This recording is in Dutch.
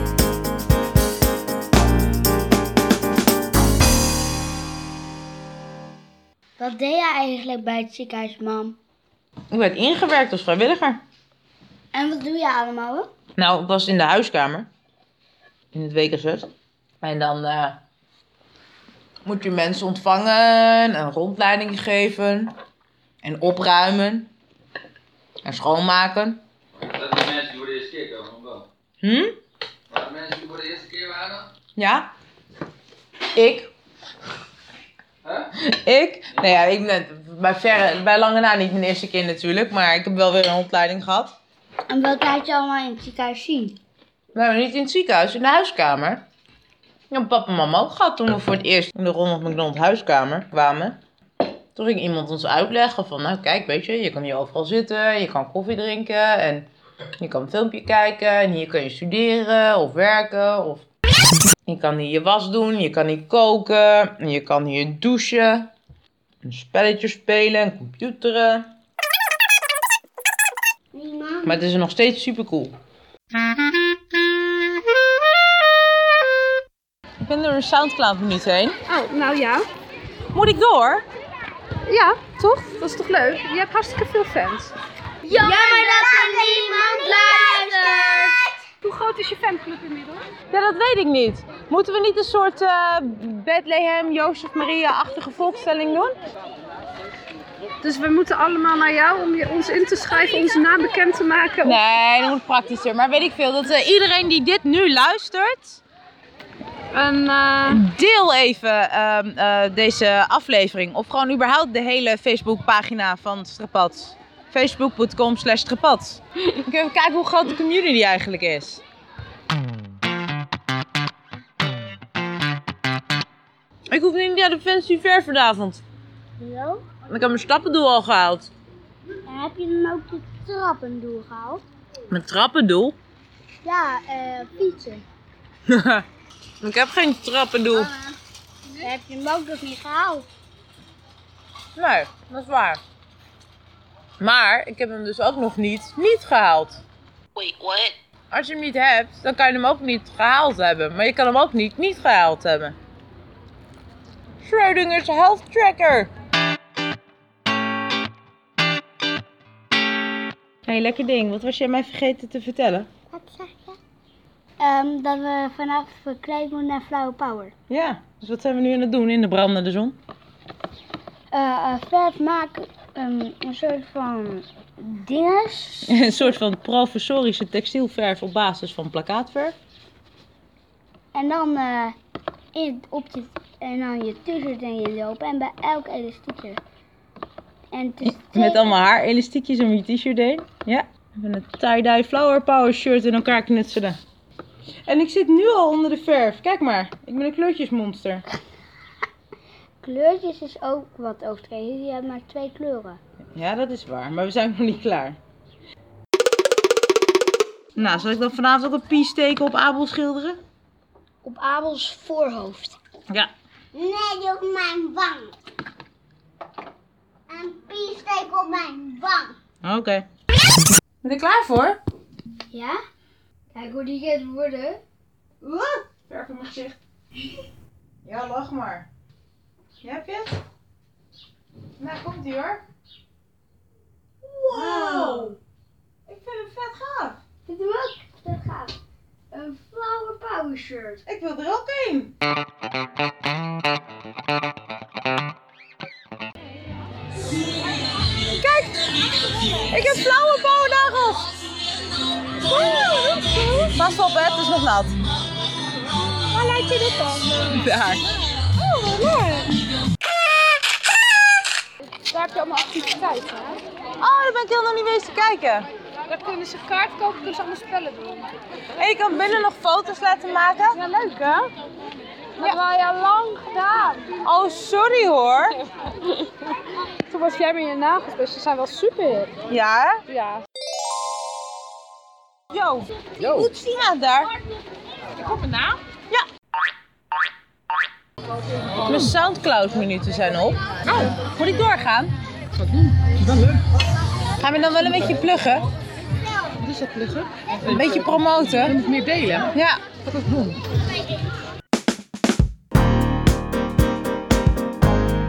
Wat deed jij eigenlijk bij het ziekenhuis, mam? Ik werd ingewerkt als vrijwilliger. En wat doe je allemaal? hoor? Nou, ik was in de huiskamer. In het wekenzus. En dan eh, moet je mensen ontvangen, een rondleiding geven, en opruimen, en schoonmaken. Dat de mensen die voor de eerste keer komen, of wel? Hm? Waren de mensen die voor de eerste keer waren? Ja? Ik? Huh? Ik? Nou ja, ik ben bij, verre, bij lange na niet mijn eerste keer natuurlijk, maar ik heb wel weer een opleiding gehad. En wat laat je allemaal in het ziekenhuis zien? Maar niet in het ziekenhuis, in de huiskamer. Ja, papa en mama ook gehad toen we voor het eerst in de Ronald McDonald huiskamer kwamen. Toen ging iemand ons uitleggen van, nou kijk, weet je, je kan hier overal zitten, je kan koffie drinken en je kan een filmpje kijken en hier kun je studeren of werken of... Je kan hier je was doen, je kan hier koken, en je kan hier douchen, een spelletje spelen, computeren. Nee, mam. Maar het is nog steeds super cool. Ik ben door een Soundcloud minuut heen. Oh, nou ja. Moet ik door? Ja, toch? Dat is toch leuk? Je hebt hartstikke veel fans. Jammer dat er niemand luistert! Hoe groot is je fanclub inmiddels? Ja, dat weet ik niet. Moeten we niet een soort eh Bethlehem, Jozef Maria-achtige volkstelling doen? Dus we moeten allemaal naar jou om je, ons in te schrijven, onze naam bekend te maken. Nee, dat moet praktischer. Maar weet ik veel, dat eh, iedereen die dit nu luistert, En eh, deel even ehm, eh, deze aflevering. Of gewoon überhaupt de hele Facebookpagina van Strapad. Facebook.com slash Strapad. Dan kunnen we even kijken hoe groot de community eigenlijk is. Ik hoef niet naar de fancy ver vanavond. Hallo? Ik heb mijn stappendoel al gehaald. En heb je dan ook je trappendoel gehaald? Mijn trappendoel? Ja, eh, fietsen. ik heb geen trappendoel. Heb je hem ook nog niet gehaald? Nee, dat is waar. Maar ik heb hem dus ook nog niet, niet gehaald. Wait, what? Als je hem niet hebt, dan kan je hem ook niet gehaald hebben. Maar je kan hem ook niet niet gehaald hebben. Schrodinger's Health Tracker. Hé, hey, lekker ding. Wat was jij mij vergeten te vertellen? Wat zeg je? Ehm, dat we vanaf verkleed moeten naar Flower Power. Ja, dus wat zijn we nu aan het doen in de brandende zon? Eh eh, verf maken ehm, een soort van dinges. Een soort van professorische textielverf op basis van plakkaatverf. En dan eh, in, op je, en dan je t-shirt en je lopen. En bij elk elastiekje. En het is Met twee- allemaal haar elastiekjes om je t-shirt heen. Ja. Even een tie-dye flower power shirt in elkaar knutselen. En ik zit nu al onder de verf. Kijk maar. Ik ben een kleurtjesmonster. Kleurtjes is ook wat overdreven. Je hebt maar twee kleuren. Ja, dat is waar. Maar we zijn nog niet klaar. Nou, zal ik dan vanavond ook een pie steken op Abel schilderen? Op Abels voorhoofd. Ja. Nee, op mijn wang. Een piesteek op mijn wang. Oké. Ben je er klaar voor? Ja? Kijk hoe die gaat worden. Wat? Verf in mijn gezicht. Ja, lach maar. Heb je het? Nou, komt ie hoor. Wow! Ik vind hem vet gaaf. Dit doe ik. Dat gaat. Een flower power shirt. Ik wil er ook een. Kijk, ik heb blauwe pauwennagels. Woe! Pas op, hè, het is nog nat. Waar laat je dit dan? Daar. daar heb je allemaal activiteiten. Hè? Oh, daar ben ik helemaal niet eens te kijken. Daar kunnen ze kaart kopen, kunnen ze allemaal spellen doen. En je kan binnen nog foto's laten maken. Ja, leuk hè? Dat hebben wij al lang gedaan. Oh, sorry hoor. Toen was jij met je nagels, dus ze zijn wel super hip. Ja? Ja. Yo. Yo. Hoe zie je daar? Ik op een naam? Ja. Mijn Soundcloud-minuten zijn op. Oh, moet ik doorgaan? Wat doen? Dan leuk. Gaan we dan wel een beetje pluggen? Wat is dat pluggen? Een beetje Je promoten? moet meer delen. Ja. Wat dat doen?